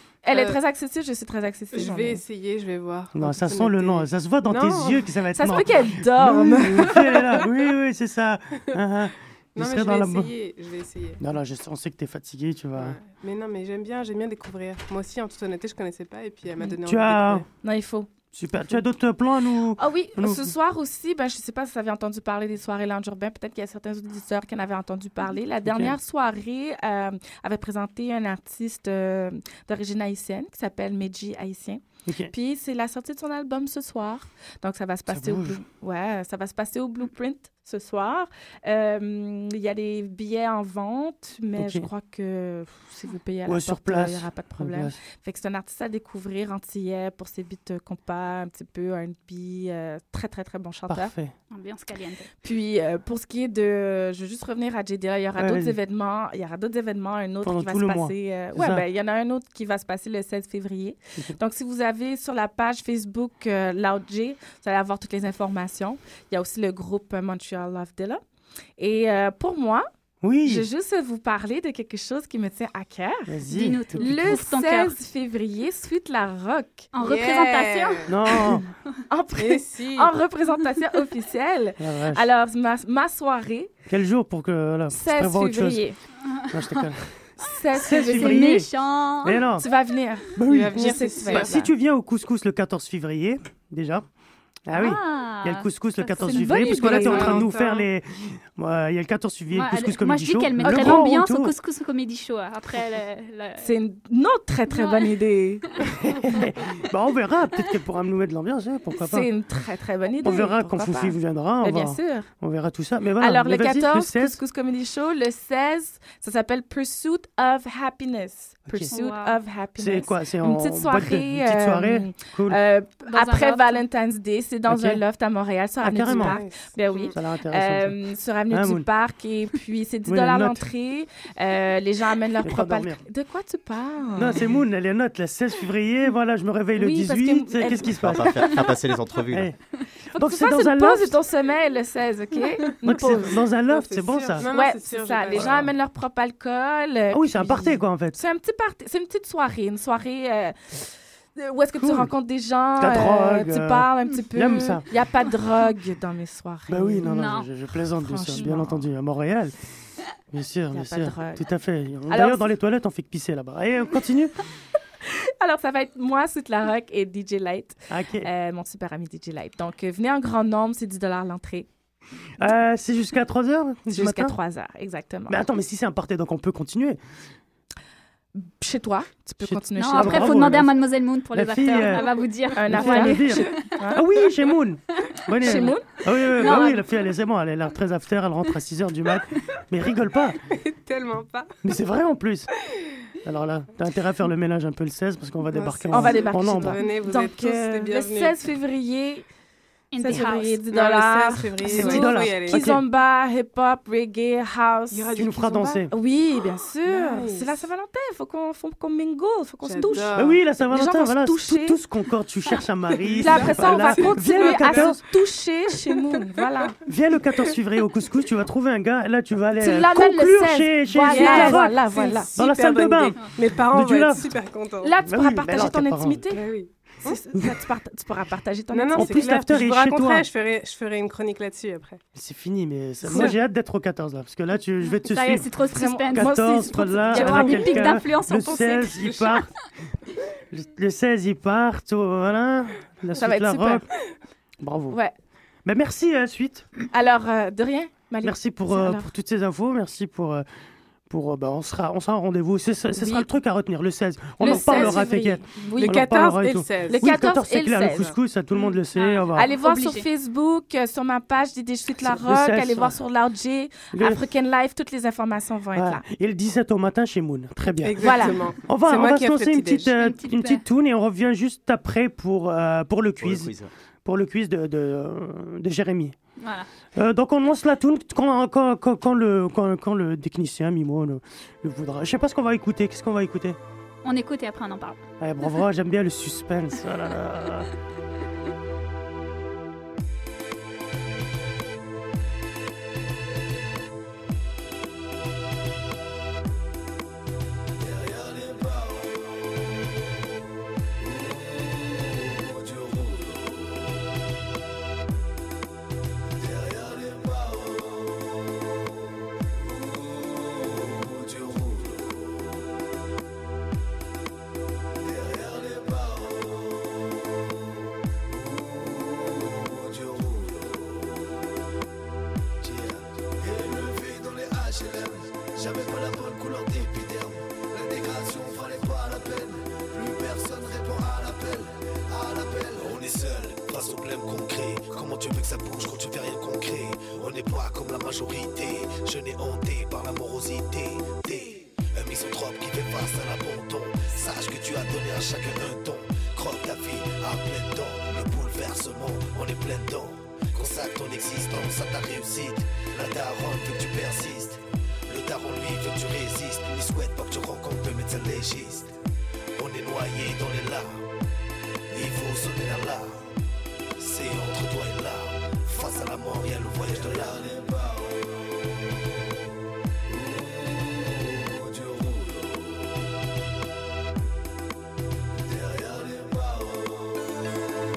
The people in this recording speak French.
Elle est Euh, très accessible, je suis très accessible. Je on vais est- essayer, je vais voir. Non, ça Honnêtement. sent le nom. Ça se voit dans Non. tes yeux que ça va être Ça se mort. peut qu'elle dorme. Oui, oui, elle est là. oui, oui, c'est ça. Ah, ah. Je Non, mais serai je dans vais la bo- essayer, je vais essayer. Non, non, je sais- on sait que t'es fatigué, tu vas. Ouais. Mais non, mais j'aime bien, j'aime bien découvrir. Moi aussi, en toute honnêteté, je connaissais pas et puis elle m'a donné Tu envie de as découvrir. Non, il faut. super. Tu as d'autres plans à nous Ah oui, Non. ce soir aussi, ben, je ne sais pas si vous avez entendu parler des soirées Lounge Urbain. Peut-être qu'il y a certains auditeurs qui en avaient entendu parler. La dernière soirée euh, avait présenté un artiste euh, d'origine haïtienne qui s'appelle Meji Haïtien. Ok. Puis c'est la sortie de son album ce soir. Donc ça va se Ça passer au bouge. Mm. Blue- ouais, ça va se passer au Blueprint ce soir. Euh, Il y a des billets en vente, mais Ok. je crois que pff, si vous payez à la Ouais, porte, sur euh, place. il n'y aura pas de problèmes. Fait que c'est un artiste à découvrir, antillais, pour ses beats euh, compas, un petit peu R&B, euh, très, très, très bon chanteur. Parfait. Ambiance caliente. Puis, euh, pour ce qui est de... Je veux juste revenir à JDA, il y aura Ouais, d'autres vas-y. événements. Il y aura d'autres événements, un autre Pendant qui va tout se le mois. passer... euh, C'est ouais, ça. ben, il y en a un autre qui va se passer le 16 février. Ok. Donc, si vous avez sur la page Facebook euh, Loud J, vous allez avoir toutes les informations. Il y a aussi le groupe euh, Montreal Love Dilla. Et euh, pour moi, je vais Oui. juste vous parler de quelque chose qui me tient à cœur. Vas-y. Dis-nous tout. Le Ouvre ton cœur. 16 février, Suite La Rock, En Yeah. représentation. Non. en, pré- Et Eh si. en représentation officielle. la vache. Alors, ma, ma soirée, Quel jour pour que voilà, pour se 16 prévoir autre chose. février. Non, je déconne. 16 C'est C'est février. février. méchant. Mais non. Tu vas venir. Bah Il oui. va venir, Je c'est sais que tu sûr. vas Bah, être si tu viens au couscous le 14 février, déjà. Ah oui. Ah, Il y a le couscous ça, le 14 c'est une février, bonne parce que là, idée. t'es en train de nous Valentin. faire les. Ouais, il y a le 14 février, Moi, le couscous elle- moi, comedy je dis show. qu'elle Le mettrait grand l'ambiance au retour. couscous comedy show hein, après le. le- C'est une autre très, très Ouais. bonne idée. Bah, on verra. Peut-être qu'elle pourra nous mettre de l'ambiance, hein, pourquoi pas. C'est une très, très bonne idée. On verra quand Pourquoi Foufi pas? viendra. On, Mais va- bien sûr. on verra tout ça. Mais voilà, Alors, mais le vas-y, 14, le 16. Couscous Comedy Show. Le 16, ça s'appelle Pursuit of Happiness. Ok. Pursuit Wow. of Happiness. C'est quoi C'est en Une petite boîte de- soirée. une petite euh, soirée. Cool. euh, Dans un après loft. Valentine's Day, c'est dans Ok. un loft à Montréal, sur Ah, Avenue du carrément. Parc. Ben oui. ça a l'air intéressant. ça. Euh, sur Avenue Hein, du Moon? Parc. Et puis, c'est 10 Oui, dollars note. l'entrée. Euh, les gens amènent leur Je vais pas propre... alcool. dormir. De quoi tu parles? Non, c'est Moon, elle est note, le 16 février. Voilà, je me réveille le Oui, parce que 18. elle- Qu'est-ce qui se Faire, passe faire, faire passer les entrevues. là. Eh, Faut Donc, que tu c'est fasses dans un une pause loft. de ton sommeil le 16, OK? Une Donc, pause. c'est dans un Non, loft, c'est bon sûr. ça Non, non, ouais, c'est c'est sûr, ça. je Les vais gens pas. amènent leur propre alcool. euh, Ah oui, c'est un puis- party quoi en fait. C'est un petit party, c'est une petite soirée, une soirée euh, euh, où est-ce que Cool. tu rencontres des gens, De la drogue, tu euh, parles un petit peu. j'aime ça. Il n'y a pas de drogue dans mes soirées. Bah oui, non, non, Non. je, je plaisante bien sûr, bien Franchement. entendu, à Montréal. Bien sûr, Y a bien pas de sûr, drogue. tout à fait. D'ailleurs, dans les toilettes, on fait que pisser là-bas. Et on continue Alors ça va être moi, Soute la Rock et DJ Light, Ah, Ok. euh, mon super ami DJ Light. Donc euh, venez en grand nombre, c'est 10 l'entrée. Euh, c'est jusqu'à 3h du Jusqu'à matin Ben, 3 heures, exactement. Mais attends, mais si c'est un party, donc on peut continuer. Chez toi, tu peux Chez- continuer Non, Ah, chez toi. après, il bravo, faut demander la- à Mademoiselle Moon pour la les fille, acteurs. euh, Elle va vous dire. Un Il faut aller affaire. dire. Ah oui, chez Moon. Bonne- Chez Moon? hein. Ah oui, oui, Non, bah oui, elle- la fille, elle est c'est bon, elle a l'air très after, elle rentre à 6h du mat. Mais rigole pas, Tellement pas. mais c'est vrai en plus. Alors là, t'as intérêt à faire le ménage un peu le 16 parce qu'on va Non, débarquer c'est- en On va débarquer en chez nombre. toi. Venez, vous Donc êtes tous les euh, le bienvenus. 16 euh, février, in 16 the février, house. Non, le 16 10 dollars. février, C'est ouais. tout. 10 dollars. Ok. Kizomba, hip-hop, reggae, house. Il y aura Tu du nous feras kizomba? danser. Oui, bien sûr. nice. C'est la Saint-Valentin. Faut qu'on faut qu'on mingle, faut qu'on se J'adore. touche. Ah oui, la Les gens Saint-Valentin, vont voilà, se toucher. tout, tout ce qu'on corde, tu cherches un mari. Là, après ça, on voilà. va Viens continuer le à 14 se toucher chez Moon. Voilà. Viens le 14 février au couscous, tu vas trouver un gars, là tu vas aller Tu euh, l'amènes le conclure 16. chez, chez Voilà, Jules Lavac, voilà, voilà. dans la Super salle de bonne bain. idée. Mes parents Mais tu vont être l'as. super contents. Là, tu Bah pourras oui, bah partager alors, ton tes parents. intimité. C'est- Hein là, tu, parta- tu pourras partager ton Non, non, intimité. c'est clair. l'after Je est vous chez toi. raconterai, je ferai, je ferai une chronique là-dessus après. C'est fini, mais ça- C'est moi ça. j'ai hâte d'être au 14 là, parce que là tu, je vais te Ça y est, suivre. c'est trop de suspense. Moi 14, aussi, c'est trop de- là, Il y aura avec un pic quelqu'un. d'influence en Le ton 16, sexe. il part. Le, le 16, il part, tout, voilà. La Ça suite, va être la super. rock. Bravo. Ouais. Bah, merci, euh, suite. Alors, euh, de rien, Malik. Merci pour, euh, Alors, pour toutes ces infos. Merci pour. euh, pour, euh, bah, on sera, on sera en rendez-vous. Ce, ce- ce sera le truc à retenir, le 16. On Le en reparlera, 16 février. t'inquiète. Oui. On Le en reparlera 14 et tout. le 16. Oui, Le le 14, 14 et c'est le Mm. Ah, clair. Le 16. couscous, ça, tout le monde le sait. on va- Allez voir Obligé. sur Facebook, euh, sur ma page Dédé Suite La C'est- Rock. le seize, ça. Allez voir sur l'OutJ, Le- African Life. Toutes les informations vont être Voilà. là. Et le 17 au matin chez Moon. Très bien. Exactement. Voilà. On va, C'est on moi va se qui ai fait lancer le une petit petite, euh, déj. une petite toune et on revient juste après pour, euh, pour le quiz. quiz, ouais. Pour le quiz de, de, de Jérémy. Voilà. Euh, donc on lance la toune quand, quand, quand, quand le, quand, quand le technicien Mimo le, le voudra. Je sais pas ce qu'on va écouter. Qu'est-ce qu'on va écouter Eh, On écoute et après on en parle. Ouais, bravo, j'aime bien le suspense. Oh là là. Élevé dans les HLM, j'avais pas la bonne couleur d'épiderme. L'intégration valait pas la peine, plus personne répond à l'appel, à l'appel. On est seul face au blême concret. Comment tu veux que ça bouge quand tu fais rien de concret On n'est pas comme la majorité, je n'ai hanté par la morosité. T'es un misanthrope qui fait face à l'abandon. Sache que tu as donné à chacun un ton. Croque ta vie à plein temps, le bouleversement, on est plein dedans. Consacre ton existence à ta réussite. La daronne veut que tu persistes. Le daron, lui, veut que tu résistes. Il souhaite pas que tu rencontres le médecin légiste. On est noyé dans les larmes. Il faut sonner la larme. C'est entre toi et là. Face à la mort, il y a le voyage de l'âme.